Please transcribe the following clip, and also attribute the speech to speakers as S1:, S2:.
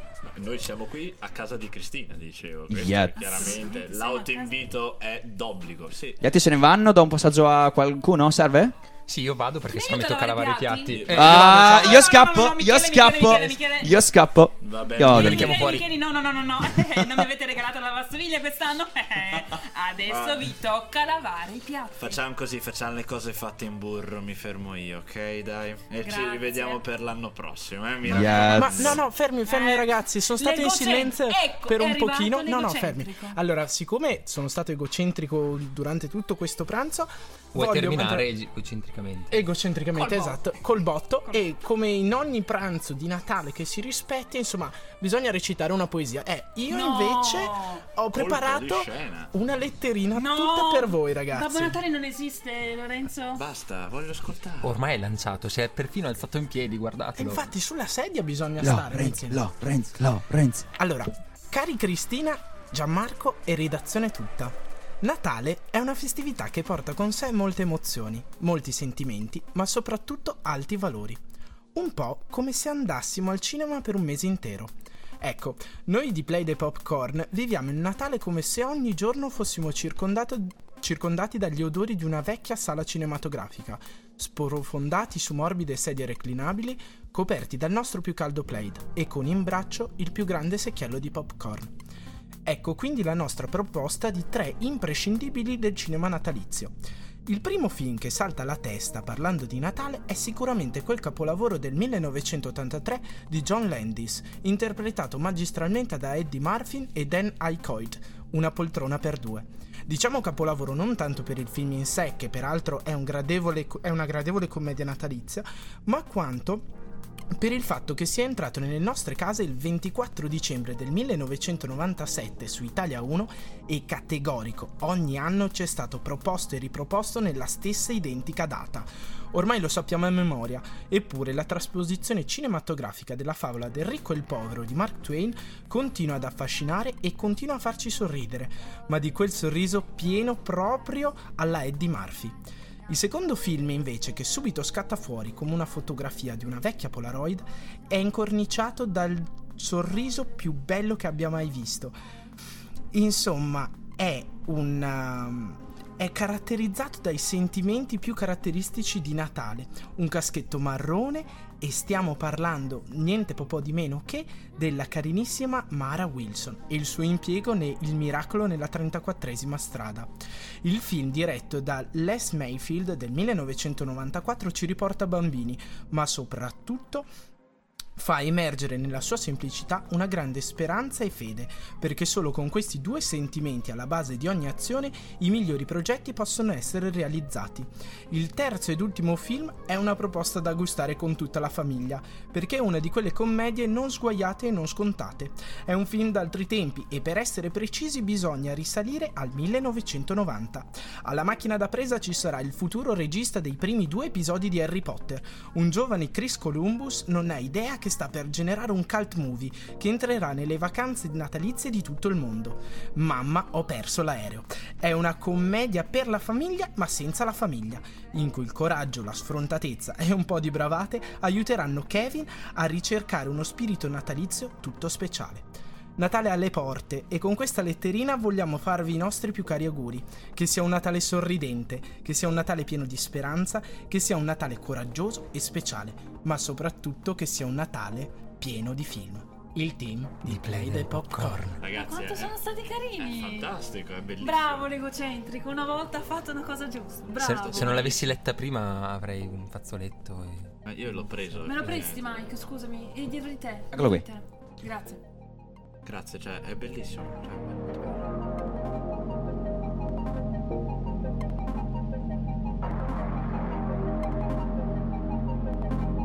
S1: Noi siamo qui a casa di Cristina, dicevo. Questo
S2: Yes.
S1: Chiaramente l'autoinvito è d'obbligo. Sì.
S2: Gli altri se ne vanno, do un passaggio a qualcuno, serve?
S3: Sì, io vado perché sennò mi tocca lavare i piatti.
S2: Ah,
S3: Eh, io vado, ciao.
S2: io scappo, io scappo, io scappo. Io vado.
S4: Michele, Michele, no, no, no, no, no. Eh, non mi avete regalato la lavastoviglie quest'anno. Eh, adesso
S1: Ah.
S4: vi tocca lavare i piatti.
S1: Facciamo così, facciamo le cose fatte in burro, mi fermo io, ok? Dai. E ci
S4: Grazie.
S1: rivediamo per l'anno prossimo, eh? Mi
S5: Yes.
S1: raccomando.
S6: Ma no, no, fermi, fermi ragazzi, sono stato in
S4: l'egocentri-
S6: silenzio
S4: Eh, ecco,
S6: per
S4: è
S6: un
S4: arrivato
S6: pochino. No, no,
S4: l'egocentrico.
S6: fermi. Allora, siccome sono stato egocentrico durante tutto questo pranzo,
S3: Vuoi
S6: voglio
S3: terminare
S6: mandare-
S3: egocentricamente?
S6: Egocentricamente,
S3: Col
S6: esatto, col botto. E come in ogni pranzo di Natale che si rispetti, insomma, bisogna recitare una poesia. Eh, io
S4: No!
S6: invece ho
S4: Colpo di
S6: preparato
S1: scena.
S6: una letterina
S4: No!
S6: tutta per voi, ragazzi.
S4: Babbo Natale non esiste, Lorenzo.
S1: Basta, voglio ascoltare.
S2: Oh.
S3: Ormai è lanciato, si è perfino alzato in piedi, guardatelo.
S6: Infatti, sulla sedia bisogna
S3: No,
S6: stare.
S3: Renzi,
S6: ragazzi.
S2: Renz, no, Renz.
S6: Allora, cari Cristina, Gianmarco e redazione tutta. Natale è una festività che porta con sé molte emozioni, molti sentimenti, ma soprattutto alti valori. Un po' come se andassimo al cinema per un mese intero. Ecco, noi di Play the Popcorn viviamo il Natale come se ogni giorno fossimo circondato- circondati dagli odori di una vecchia sala cinematografica, sprofondati su morbide sedie reclinabili, coperti dal nostro più caldo plaid e con in braccio il più grande secchiello di popcorn. Ecco quindi la nostra proposta di tre imprescindibili del cinema natalizio. Il primo film che salta alla testa parlando di Natale è sicuramente quel capolavoro del 1983 di John Landis, interpretato magistralmente da Eddie Marfin e Dan Aykroyd, Una poltrona per due. Diciamo capolavoro non tanto per il film in sé, che peraltro è, un gradevole- è una gradevole commedia natalizia, ma quanto per il fatto che sia entrato nelle nostre case il 24 dicembre del 1997 su Italia 1 e categorico, ogni anno ci è stato proposto e riproposto nella stessa identica data. Ormai lo sappiamo a memoria, eppure la trasposizione cinematografica della favola del ricco e il povero di Mark Twain continua ad affascinare e continua a farci sorridere, ma di quel sorriso pieno proprio alla Eddie Murphy. Il secondo film, invece, che subito scatta fuori come una fotografia di una vecchia Polaroid, è incorniciato dal sorriso più bello che abbia mai visto. Insomma, è un. um, è caratterizzato dai sentimenti più caratteristici di Natale, un caschetto marrone e stiamo parlando niente po' po' di meno che della carinissima Mara Wilson e il suo impiego ne Il miracolo nella 34esima strada. Il film diretto da Les Mayfield del 1994 ci riporta bambini, ma soprattutto fa emergere nella sua semplicità una grande speranza e fede, perché solo con questi due sentimenti alla base di ogni azione i migliori progetti possono essere realizzati. Il terzo ed ultimo film è una proposta da gustare con tutta la famiglia, perché è una di quelle commedie non sguaiate e non scontate. È un film d'altri tempi e per essere precisi bisogna risalire al 1990. Alla macchina da presa ci sarà il futuro regista dei primi due episodi di Harry Potter. Un giovane Chris Columbus non ha idea che sta per generare un cult movie che entrerà nelle vacanze natalizie di tutto il mondo. Mamma, ho perso l'aereo. È una commedia per la famiglia ma senza la famiglia, in cui il coraggio, la sfrontatezza e un po' di bravate aiuteranno Kevin a ricercare uno spirito natalizio tutto speciale. Natale alle porte e con questa letterina vogliamo farvi i nostri più cari auguri. Che sia un Natale sorridente, che sia un Natale pieno di speranza, che sia un Natale coraggioso e speciale, ma soprattutto che sia un Natale pieno di film. Il team di Play the Popcorn.
S1: Ragazzi,
S4: Quanto
S1: è-
S4: sono stati carini!
S1: È fantastico, è bellissimo.
S4: Bravo l'egocentrico, una volta ha fatto una cosa giusta. Bravo.
S3: Se, Certo, se non l'avessi letta prima avrei un fazzoletto. E...
S1: Ma io l'ho preso. eh.
S4: Me lo presti Mike, scusami, è dietro di te.
S3: Eccolo qui.
S4: Dietro di te. Grazie.
S1: Grazie, cioè, è bellissimo. cioè,